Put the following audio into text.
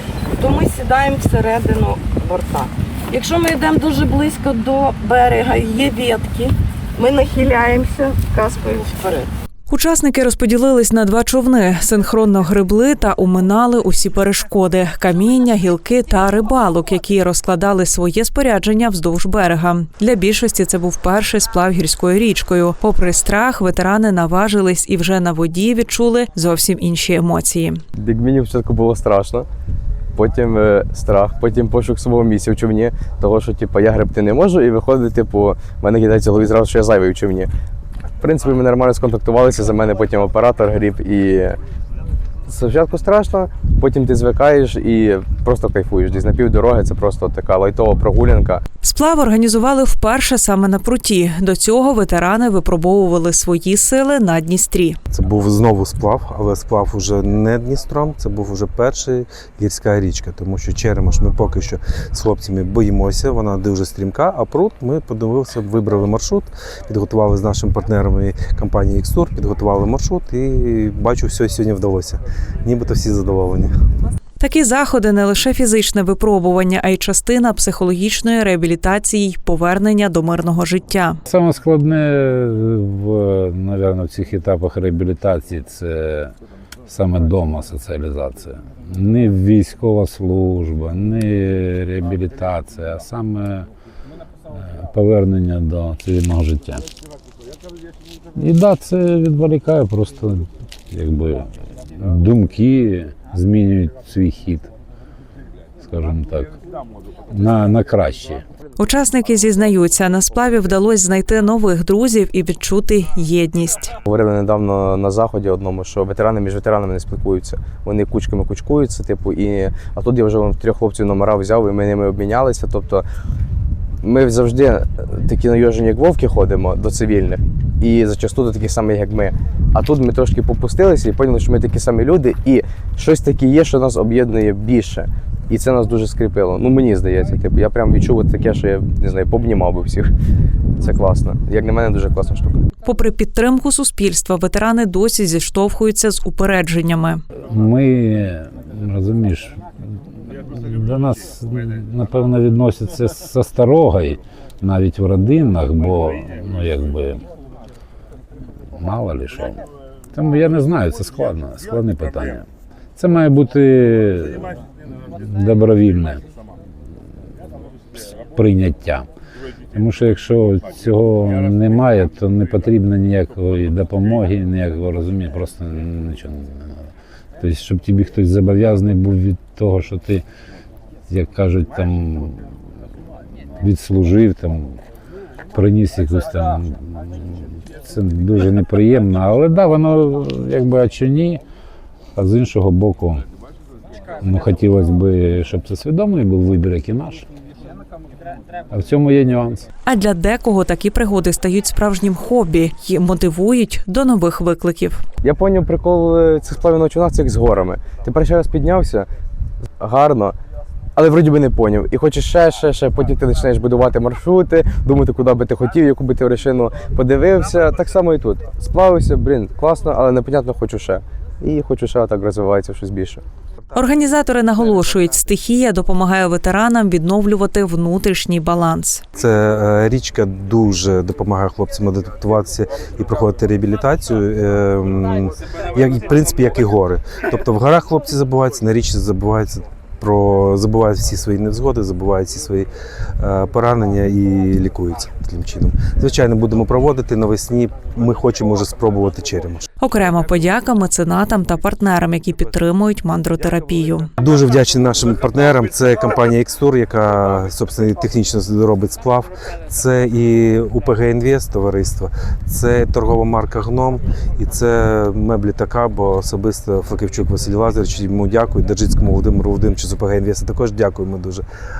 То ми сідаємо всередину борта. Якщо ми йдемо дуже близько до берега, є ветки, ми нахиляємося каскою вперед. Учасники розподілились на два човни, синхронно гребли та уминали усі перешкоди: каміння, гілки та рибалок, які розкладали своє спорядження вздовж берега. Для більшості це був перший сплав гірською річкою. Попри страх, ветерани наважились і вже на воді відчули зовсім інші емоції. Як мені спочатку було страшно, потім е, страх, потім пошук свого місця в човні, того, що типу, я гребти не можу, і виходить, типу, мене кидається голові зразу, що я зайвий в човні. В принципі, ми нормально сконтактувалися, за мене потім оператор гріб і. Спочатку страшно, потім ти звикаєш і просто кайфуєш. Десь на півдороги це просто така лайтова прогулянка. Сплав організували вперше саме на пруті. До цього ветерани випробовували свої сили на Дністрі. Це був знову сплав, але сплав уже не Дністром. Це був уже перший гірська річка, тому що Черемош ми поки що з хлопцями боїмося. Вона дуже стрімка. А пруд ми подивилися, вибрали маршрут, підготували з нашими партнерами компанії Ікстур, підготували маршрут і бачу, все сьогодні вдалося. Нібито всі задоволені. Такі заходи не лише фізичне випробування, а й частина психологічної реабілітації й повернення до мирного життя. Саме складне в, наверное, в цих етапах реабілітації це саме дома соціалізація. Не військова служба, не реабілітація, а саме е, повернення до цивільного життя. І да, це відволікає просто якби думки змінюють свій хід, скажімо так, на, на краще. Учасники зізнаються, на сплаві вдалося знайти нових друзів і відчути єдність. Говорили недавно на заході одному, що ветерани між ветеранами не спілкуються. Вони кучками кучкуються, типу, і а тут я вже трьох хлопців номера взяв, і ми ними обмінялися. Тобто ми завжди такі найожені, як вовки, ходимо до цивільних, і зачасту до таких самих, як ми. А тут ми трошки попустилися і поняли, що ми такі самі люди, і щось таке є, що нас об'єднує більше. І це нас дуже скріпило. Ну мені здається, типу, я прям відчув таке, що я не знаю, пообнімав би всіх. Це класно. Як на мене, дуже класна штука. Попри підтримку суспільства, ветерани досі зіштовхуються з упередженнями. Ми розумієш, до нас напевно відносяться з осторогою навіть в родинах, бо ну якби мало ли що. Тому я не знаю, це складно, складне питання. Це має бути добровільне прийняття. Тому що якщо цього немає, то не потрібно ніякої допомоги, ніякого розуміння, просто нічого не. Тобто, щоб тобі хтось зобов'язаний був від того, що ти, як кажуть, там відслужив, там, приніс якусь там. Це дуже неприємно, але да, воно якби а чи ні. А з іншого боку, ну хотілося б, щоб це свідомий був вибір, як і наш. А в цьому є нюанс. А для декого такі пригоди стають справжнім хобі і мотивують до нових викликів. Я поняв прикол е, цих сплавів на човнах, це як з горами. Ти перший раз піднявся гарно, але вроді би не поняв. І хочеш ще, ще, ще, потім ти починаєш будувати маршрути, думати, куди би ти хотів, яку би ти вершину подивився. Так само і тут. Сплавився, блін, класно, але непонятно хочу ще. І хочу ще так розвивається щось більше. Організатори наголошують, стихія допомагає ветеранам відновлювати внутрішній баланс. Це е, річка дуже допомагає хлопцям адаптуватися і проходити реабілітацію, е, як в принципі, як і гори. Тобто в горах хлопці забуваються, на річці забуваються. Про забувають всі свої невзгоди, забувають всі свої е, поранення і лікуються таким чином. Звичайно, будемо проводити навесні. Ми хочемо вже спробувати черемош. Окрема подяка меценатам та партнерам, які підтримують мандротерапію. Дуже вдячний нашим партнерам. Це компанія Xtour, яка собственно технічно робить сплав. Це і УПГ Інвест товариство, це торгова марка Гном і це меблі така, бо особисто Флаківчук Василь Лазарович йому дякую. Держицькому Володимиру Володимировичу з Інвест також дякуємо дуже.